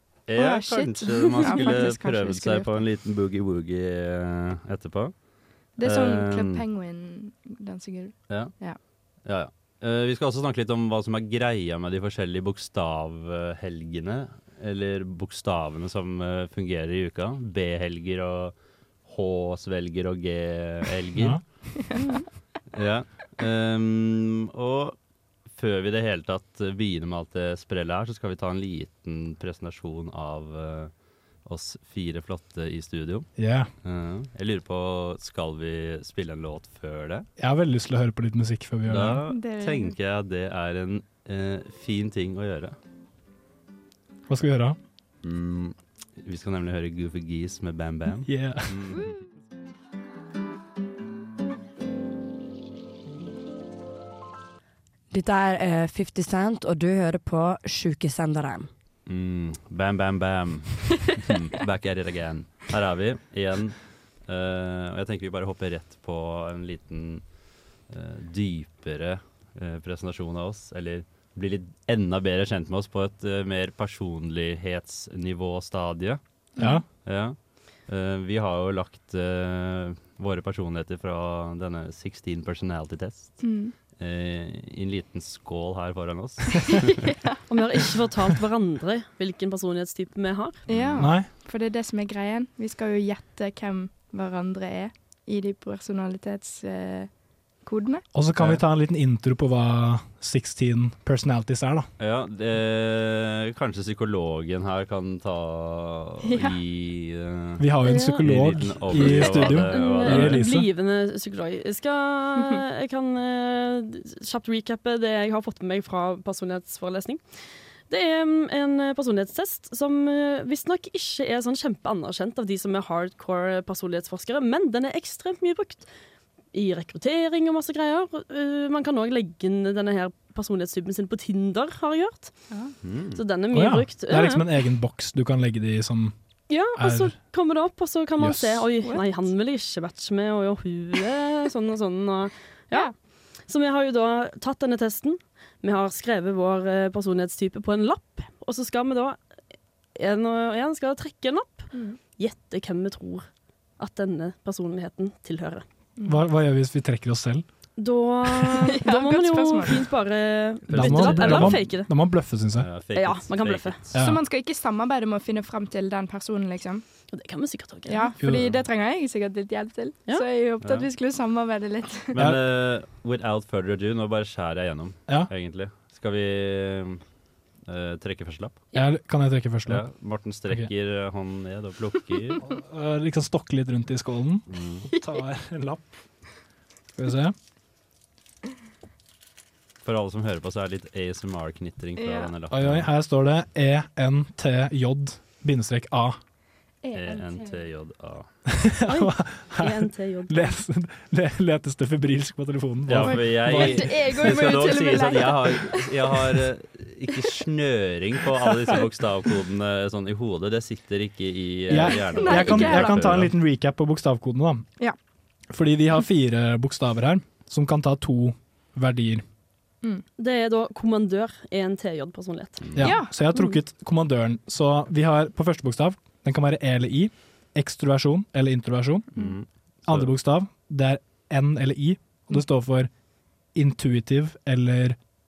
Ja, Å, shit. kanskje man Ja, skulle faktisk, kanskje vi prøvd skulle seg på en liten boogie-woogie eh, etterpå. Det er sånn Um, Club Penguin-dansegulv. Ja. Ja. Ja, ja. Eh, vi skal også snakke litt om hva som er greia med de forskjellige bokstavhelgene. Eller bokstavene som eh, fungerer i uka. B-helger og H-svelger og G-helger. Ja. Ja. Ehm, og før vi i det hele tatt begynner med alt det sprellet her, så skal vi ta en liten presentasjon av eh, oss fire flotte i studio. Yeah. Eh, jeg lurer på, skal vi spille en låt før det? Jeg har veldig lyst til å høre på litt musikk før vi gjør det. Da Det- tenker jeg at det er en eh, fin ting å gjøre. Hva skal vi gjøre? Mm. Vi skal nemlig høre Goofy Geese med Bam Bam. Yeah. Dette er eh, 50 Cent, og du hører på Sjukesenderen. Mm. Bam, bam, bam. Back at it again. Her er vi igjen. Eh, og jeg tenker vi bare hopper rett på en liten eh, dypere eh, presentasjon av oss. Eller blir litt enda bedre kjent med oss på et eh, mer personlighetsnivå-stadie. Ja. Ja. Eh, vi har jo lagt eh, våre personligheter fra denne 16 personality test Mm. eh, i en liten skål her foran oss. Og vi har ikke fortalt hverandre hvilken personlighetstype vi har. Ja, Nei? for det er det som er greien. Vi skal jo gjette hvem hverandre er i de personalitetskodene. Og så kan vi ta en liten intro på hva 16 personalities er, da. Ja, det, kanskje psykologen her kan ta Ja. i eh, Vi har jo en Ja. psykolog En liten i overview av studio. det. En var eh, Elise. blivende psykolog. Jeg, skal, jeg kan eh, kjapt recappe det jeg har fått med meg fra personlighetsforelesning. Det er mm, en personlighetstest som eh, visstnok ikke er sånn kjempeanerkjent av de som er hardcore personlighetsforskere, men den er ekstremt mye brukt i rekruttering og masse greier. Eh, Man kan òg legge inn denne her personlighetstypen sin på Tinder, har jeg hørt. Mm. Så den er Å, mye ja. brukt. Det er liksom en egen boks du kan legge de som Ja, og så er- kommer det opp, og så kan man Jøss. se Oi, What? nei, han vil jeg ikke matche med, og jo, hun er sånn og sånn. Og, ja. Så vi har jo da tatt denne testen. Vi har skrevet vår eh, personlighetstype på en lapp, og så skal vi da en og en skal trekke en lapp. Mhm. Gjette hvem vi tror at denne personligheten tilhører. hva, hva gjør vi hvis vi trekker oss selv? Da, da må godt man jo spørsmål. fint bare Da bytte må- lapp, da eller må- fake det. Da må man bløffe, syns jeg. Ja, fake Ja, it, man kan fake bløffe. it. Ja. Så man skal ikke samarbeide med å finne fram til den personen, liksom? Og Det kan vi sikkert òg. Ja, Jo, fordi jo. det trenger jeg sikkert litt hjelp til. Ja. Så jeg håpet Ja. at vi skulle samarbeide litt. Men eh, without further ado, nå bare skjærer jeg gjennom, Ja. egentlig. Skal vi eh, trekke første lapp? Jeg, kan jeg trekke første Ja. lapp? Morten strekker eh, hånden ned og plukker. Eh, Liksom stokke litt rundt i skålen. Mm. Ta en lapp. Skal vi se. For alle som hører på, så er det litt ASMR-knitring fra Ja. denne Oi, oi, lappen. her står det E ENTJ-A. E ENTJA. E Les, le, letes det febrilsk på telefonen? Ja, Hva- for jeg, Helt jeg det òg må skal jo dog til og sies med at sånn, jeg leie. har, jeg har eh, ikke snøring på alle disse bokstavkodene sånn i hodet. Det sitter ikke i eh, Jeg- hjernen. Nei, jeg, kan, ikke jeg jeg kan ta en da. liten recap på bokstavkodene, da. Ja. Fordi de har fire bokstaver her, som kan ta to verdier. Det er da kommandør E ENTJ-personlighet. Ja. Ja. Så jeg har trukket kommandøren. Så vi har på første bokstav, den kan være E eller I. Ekstroversjon eller introversjon. Mm. Andre bokstav, det er N eller I. Og det står for intuitive eller